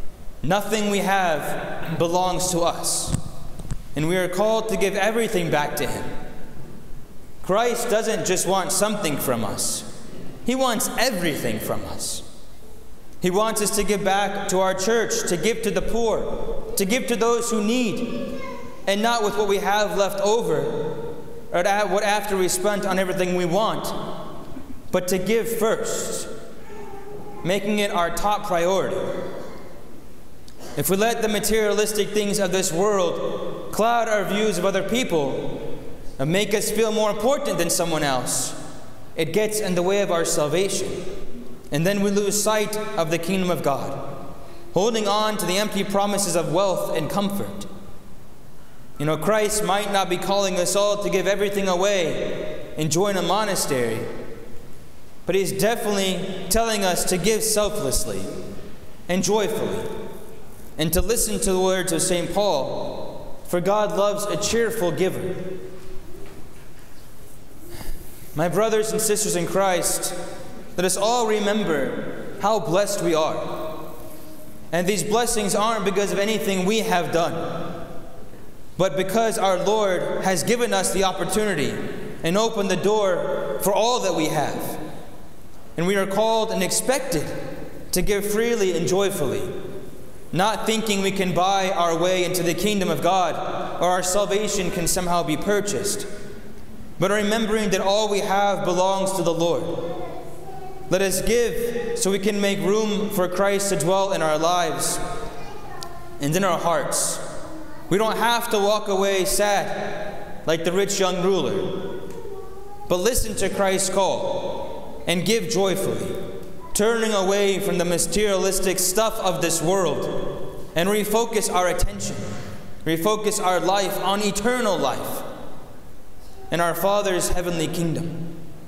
Nothing we have belongs to us, and we are called to give everything back to Him. Christ doesn't just want something from us. He wants everything from us. He wants us to give back to our church, to give to the poor, to give to those who need, and not with what we have left over, or what after we spent on everything we want, but to give first, making it our top priority. If we let the materialistic things of this world cloud our views of other people and make us feel more important than someone else, it gets in the way of our salvation. And then we lose sight of the kingdom of God, holding on to the empty promises of wealth and comfort. You know, Christ might not be calling us all to give everything away and join a monastery, but He's definitely telling us to give selflessly and joyfully, and to listen to the words of St. Paul, for God loves a cheerful giver. My brothers and sisters in Christ, let us all remember how blessed we are. And these blessings aren't because of anything we have done, but because our Lord has given us the opportunity and opened the door for all that we have. And we are called and expected to give freely and joyfully, not thinking we can buy our way into the kingdom of God or our salvation can somehow be purchased but remembering that all we have belongs to the Lord. Let us give so we can make room for Christ to dwell in our lives and in our hearts. We don't have to walk away sad like the rich young ruler, but listen to Christ's call and give joyfully, turning away from the materialistic stuff of this world and refocus our attention, refocus our life on eternal life in our Father's heavenly kingdom.